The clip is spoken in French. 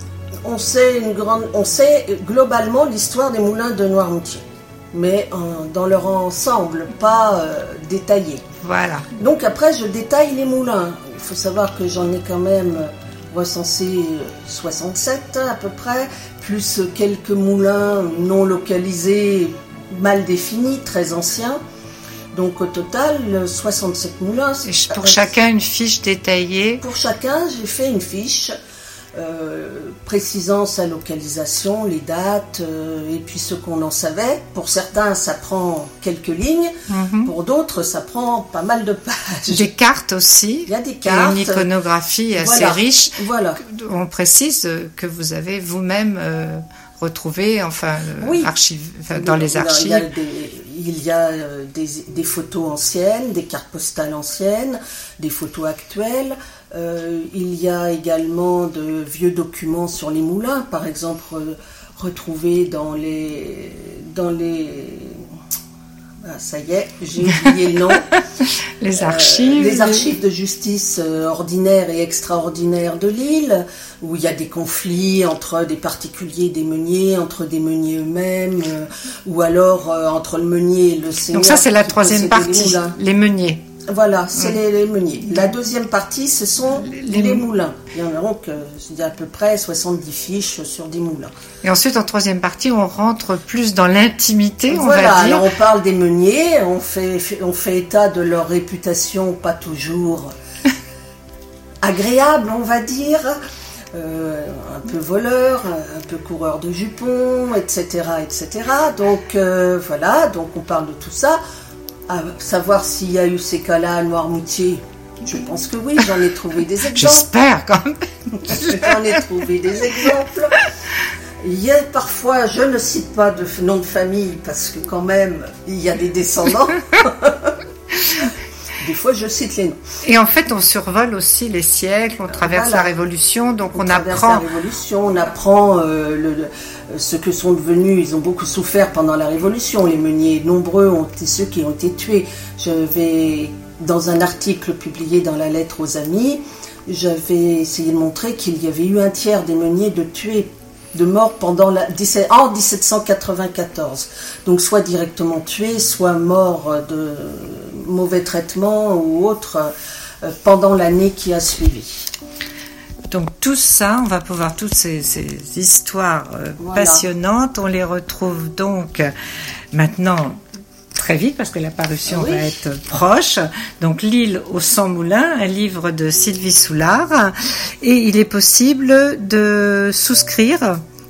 on sait une grande, on sait globalement l'histoire des moulins de Noirmoutier, mais en- dans leur ensemble, pas euh, détaillé. Voilà. Donc après, je détaille les moulins. Il faut savoir que j'en ai quand même recensé euh, 67 à peu près, plus quelques moulins non localisés, mal définis, très anciens. Donc au total, euh, 67 moulins. Et ch- pour chacun une fiche détaillée. Pour chacun, j'ai fait une fiche euh, précisant sa localisation, les dates euh, et puis ce qu'on en savait. Pour certains, ça prend quelques lignes. Mhm. Pour d'autres, ça prend pas mal de pages. Des cartes aussi. Il y a des Et cartes. une iconographie assez Voilà. riche. Voilà. On précise euh, que vous avez vous-même euh, retrouvé, enfin, euh, Oui. archive- enfin, dans les Il y a archives. des, il y a, euh, des, photos anciennes, des cartes postales anciennes, des photos actuelles. Euh, il y a également de vieux documents sur les moulins, par exemple euh, retrouvés dans les ah, ça y est, j'ai oublié le nom. Les Euh, archives. les archives de justice euh, ordinaire et extraordinaire de l'île, où il y a des conflits entre des particuliers et des meuniers, entre des meuniers eux-mêmes, euh, ou alors entre le meunier et le seigneur. Donc ça, c'est la troisième partie, les meuniers. Voilà, c'est les, les meuniers. La deuxième partie, ce sont Les- les, moulins. Il y en a donc euh, à peu près 70 fiches sur des moulins. Et ensuite, en troisième partie, on rentre plus dans l'intimité, on Voilà, va dire. alors on parle des meuniers, on fait, on fait état de leur réputation pas toujours agréable, on va dire, euh, un peu voleur, un peu coureur de jupons, etc. etc. Donc euh, voilà, donc on parle de tout ça. À savoir s'il y a eu ces cas-là à Noirmoutier, je pense que oui, j'en ai trouvé des exemples. J'espère quand même. J'en ai trouvé des exemples. Il y a parfois, je ne cite pas de nom de famille parce que quand même, il y a des descendants. des fois, je cite les noms. Et en fait, on survole aussi les siècles, on traverse Voilà. la Révolution, donc on, traverse apprend. la Révolution, on apprend euh, le- le- ce que sont devenus. Ils ont beaucoup souffert pendant la Révolution. Les meuniers nombreux ont été ceux qui ont été tués. Je vais dans un article publié dans la lettre aux amis, j'avais essayé de montrer qu'il y avait eu un tiers des meuniers de tués de morts pendant la, 17 en 1794. Donc soit directement tués, soit morts de mauvais traitements ou autres euh, pendant l'année qui a suivi. Donc tout ça, on va pouvoir toutes ces, ces histoires euh, Voilà. passionnantes, on les retrouve donc euh, maintenant très vite parce que la parution Oui. va être proche. Donc L'île au 100 moulins, un livre de Sylvie Soulard et il est possible de souscrire